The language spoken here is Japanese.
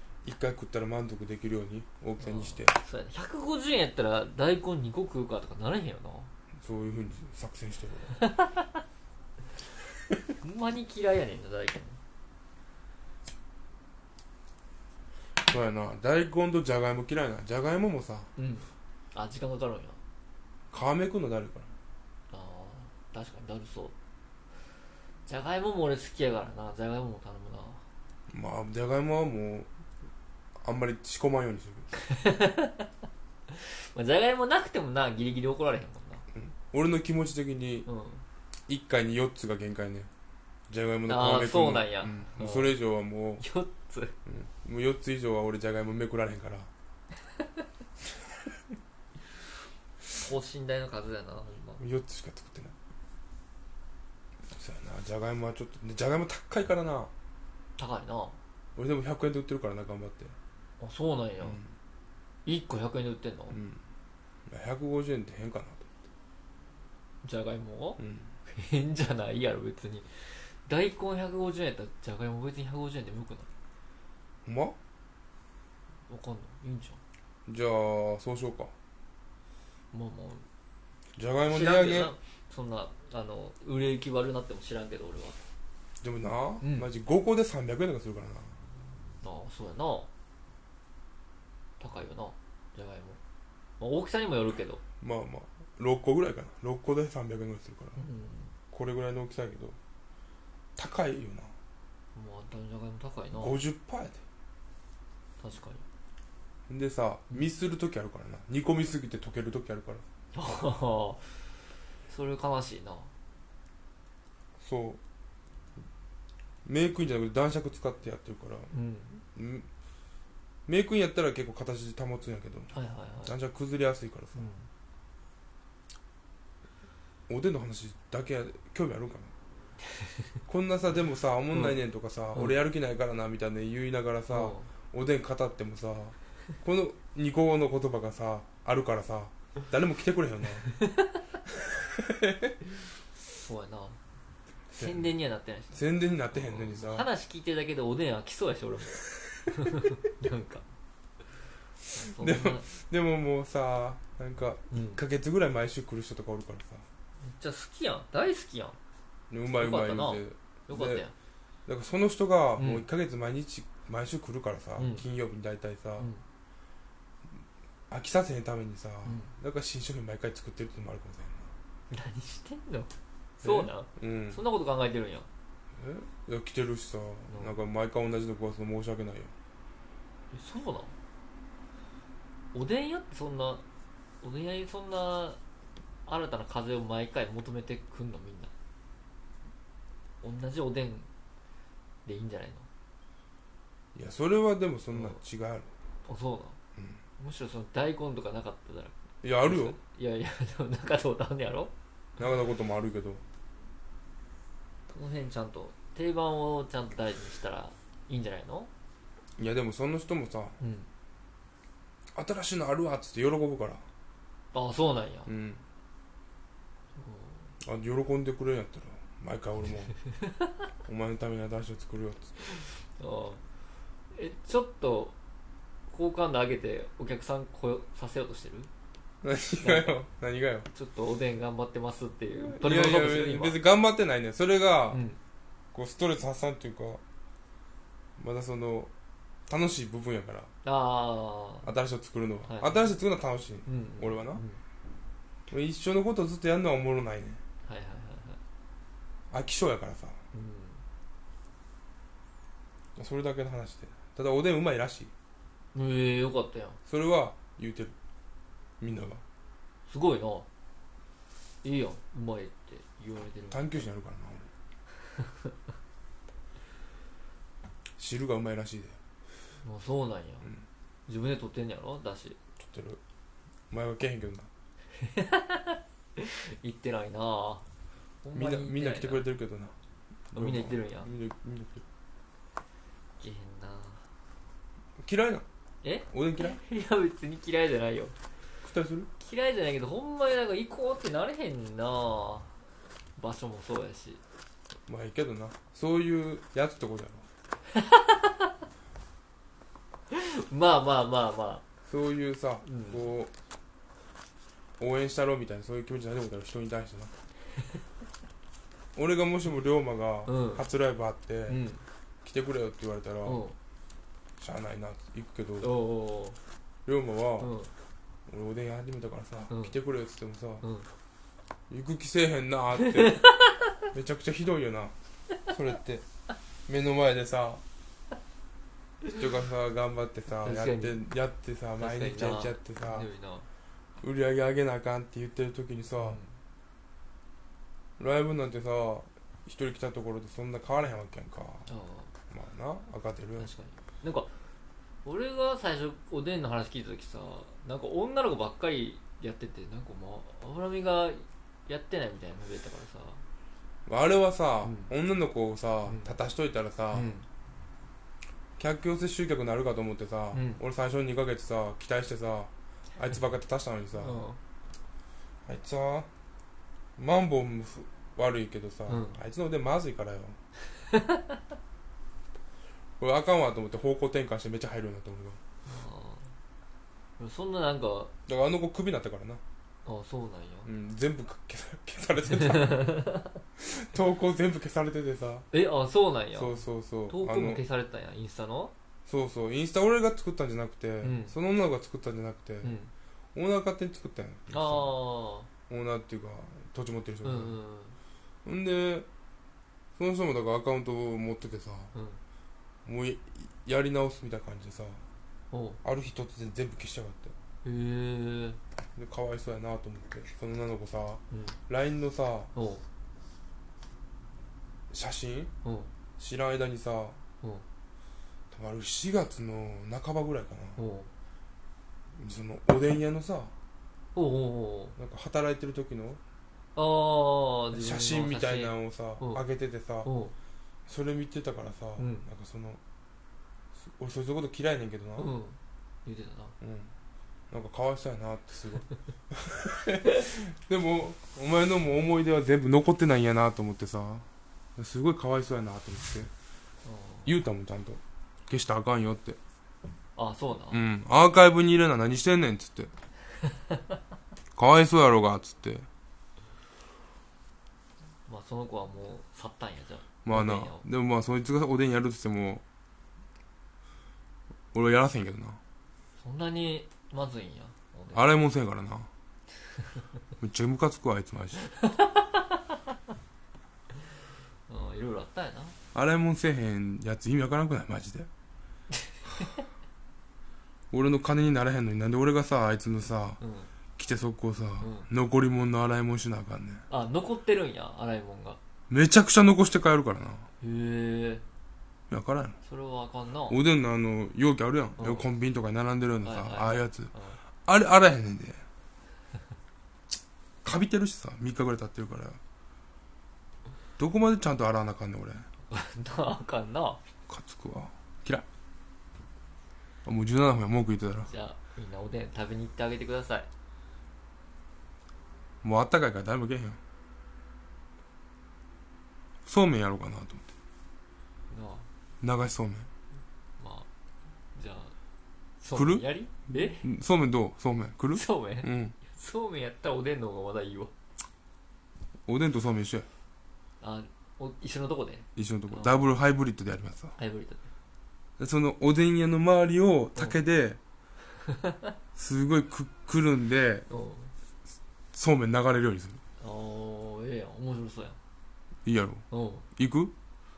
う1回食ったら満足できるように大きさにしてそうやね150円やったら大根2個食うかとかなれへんよなそういうふうに作戦してるほんまに嫌いやねんな大根そうやな大根とじゃがいも嫌いなじゃがいももさうんあ時間かかるんや皮めくのだるからああ確かにだるそうじゃがいもも俺好きやからなじゃがいもも頼むなまあじゃがいもはもうあんまり仕込まんようにするまあじゃがいもなくてもなギリギリ怒られへんも俺の気持ち的にんな1回に4つが限界ねじゃがいものあー皮めくのそうなんやもうそれ以上はもううん4つもう4つ以上は俺じゃがいもめくられへんから等身大の数やなほんま4つしか作ってないじゃがいもはちょっとでじゃがいも高いからな高いなあ俺でも100円で売ってるからな頑張ってそうなんや、う一1個100円で売ってんの、ん、うん、150円って変かなじゃがいと、もうん、 変じゃないやろ別に大根150円やったらじゃがいも別に150円で無くないほんまわかんないいいんじじゃあそうしようかゃんまあまじゃがいあも知値ら上んけげどなそんなあの売れ行き悪なっても知らんけど俺はでもな、うんマジ5個で300円とかするからなああそうやな高いよなじゃがいも、まあ、大きさにもよるけどまあまあ6個ぐらいかな6個で300円ぐらいするからうんこれぐらいの大きさやけど高いよまあじゃがいも高いなな50%や確かにででさミスる時あるからな煮込みすぎて溶ける時あるからあはは それ悲しいなそうメイクインじゃなくて男爵使ってやってるからうんうんメイクインやったら結構形保つんやけどはいはいはい、男爵崩れやすいからさうん、おでんの話だけや興味ある んかなこんなさでもさおもんないねんとかさ、うん俺やる気ないからなみたいな言いながらさ、うんおでん語ってもさこの二個の言葉がさあるからさ誰も来てくれへんよなそうやな宣伝にはなってないしな宣伝になってへんのにさ話聞いてるだけでおでん飽きそうやし 俺もなんかそんなででももうさなんかうん、めっ1ヶ月ぐらい毎週来る人とかおるからさちゃ好きやん大好きやんうまいうまい言よかうてったなよかったやんだからその人がうんもう1ヶ月毎日毎週来るからさ、うん金曜日に大体さ、うん飽きさせへんためにさ、んなんか新商品毎回作ってるってのもあるかもし何してんのそうなんれんなうんそんなこと考えてるんやいや来てるしさ、んなんか毎回同じの食わすの申し訳ないよえそうなんおでん屋ってそんなおでん屋にそんな新たな風を毎回求めてくんのみんな同じおでんでいいんじゃないのいやそれはでもそんな違いある、あそうなん、むしろその大根とかなかったらいやあるよいやいやでもなかったことあんねやろなかなこともあるけどこの辺ちゃんと定番をちゃんと大事にしたらいいんじゃないのいやでもその人もさうん新しいのあるわっつって喜ぶからあそうなんや、うんあ喜んでくれんやったら毎回俺 もお前のために新しいの作るよっつってあえちょっと好感度上げてお客さん来よさせようとしてる何がよ何がよちょっとおでん頑張ってますっていうい取りやい戻そうとしてるや今別に頑張ってないねそれが、うんこうストレス発散っていうかまだその楽しい部分やからああ新しいの作るのは、はい新しいの作るのは楽しいうん俺はなうん俺一緒のことずっとやるのはおもろないねはいはいはいはい飽き性やからさそれだけの話でただおでんうまいらしいうんええよかったやんそれは言うてるみんながすごいないいやんうまいって言われてる探求心あるからな俺汁がうまいらしいでもうそうなんや、うん自分で取ってんねやろだし取ってるお前はけへんけどな行ってないなほみんなみんな来てくれててるけどなあみんな行ってるんやみんなみんな来てるいけへんな嫌いなのえおでん嫌いいや別に嫌いじゃないよ食ったりする嫌いじゃないけどほんまになんか行こうってなれへんな場所もそうやしまあいいけどなそういうやつってことやろまあまあまあまそういうさ、うんこう応援したろみたいなそういう気持ちになることある人に対してな俺がもしも龍馬がうん初ライブあって、あうん来てくれよって言われたら、うんおしゃあないな行くけうどおう龍馬おうは、俺おでん屋始めたからさ、うん来てくれよって言ってもさうんうん行く気せえへん なってめちゃくちゃひどいよなそれって目の前でさ人がさ頑張ってさ確やっかにてやってさ確か毎にな日やっちゃってさひどいな売り上げ上げなあかんって言ってる時にさ、ライブなんてさ一人来たところでそんな変わらへんわけやんかあまあな赤出るあやん確かになんか俺が最初おでんの話聞いた時さなんか女の子ばっかりやっててなんかまあ脂身がやってないみたいなの増えたからさあれはさ、女の子をさうん立たしといたらさ、うん客寄せ集客になるかと思ってさ、うん俺最初の2ヶ月さ期待してさあいつばっか立たしたのにさ、うあいつはマンボウもふ悪いけどさ、うんあいつの腕まずい からよこれあかんわと思って方向転換してめっちゃ入るようになった俺がんそんななんかあだからあの子クビになったからな、そうなんやうん、全部か消さ消されて た投稿全部消されててさえあそうなんやそうそうそう投稿あもの消されてたんやインスタのそうそうインスタ俺が作ったんじゃなくて、んその女の子が作ったんじゃなくて、うんオーナー勝手に作ったんやああオーナーっていうか土地持ってる人うがんうんほんでその人もだからアカウントを持っててさうんもうややり直すみたいな感じでさおうある日突然全部消しちゃがってへえうんでかわいそうやなと思ってその女の子さ LINE のさおう写真おう知らん間にさおうたまる4月の半ばぐらいかおなうそのおでん屋のさおうおうなんか働いてる時のおうああ写真みたいなのをさうん上げててさおうそれ見てたからさ、うんなんかそのそ俺そういうこと嫌いねんけどな、ううんん言うてたななんかかわいそうやなってすごい でもお前のも思い出は全部残ってないんやなと思ってさすごいかわいそうやなと思って言うたもんちゃんと消したらあかんよってああそうなうんアーカイブに入れな何してんねんっつってかわいそうやろがっつってまあその子はもう去ったんやじゃあまあおなでんやでもまあそいつがおでんやるって言っても俺はやらせんけどなそんなにまずいんや洗い物せんからなめっちゃムカつくわあいつマジうんいろいろあったんやな洗い物せえへんやつ意味わからなくないマジで 俺の金にならへんのになんで俺がさあいつのさうん来て速攻さ、ん残り物の洗い物しなあかんねんあ残ってるんや洗い物がめちゃくちゃ残して帰るからなへえ意味わからんやそれはあかんなろおでんのあの容器あるやん、うんコンビニとかに並んでるようなさ、はいはいああいうやつうんあれ洗えへんねんで カビてるしさ3日ぐらい経ってるからどこまでちゃんと洗わなあかんねん俺なあかん なかつくわ嫌いあもう17分や文句言ってたらじゃあみんなおでん食べに行ってあげてくださいもうあったかいから誰もけえへんよそうめんやろうかなとなあ思って流しそうまあじゃあそうめんやりえめんんそうめんどうそうめん来る そうめんうんそうめんやったらおでんの方がまだいいわおでんとそうめん一緒やあお一緒のとこで一緒のとこあダブルハイブリッドでやりますわハイブリッドででそのおでん屋の周りを竹ですごいくくるんでうんそうめん流れるようにするああええやん面白そうやんいいやろうん行く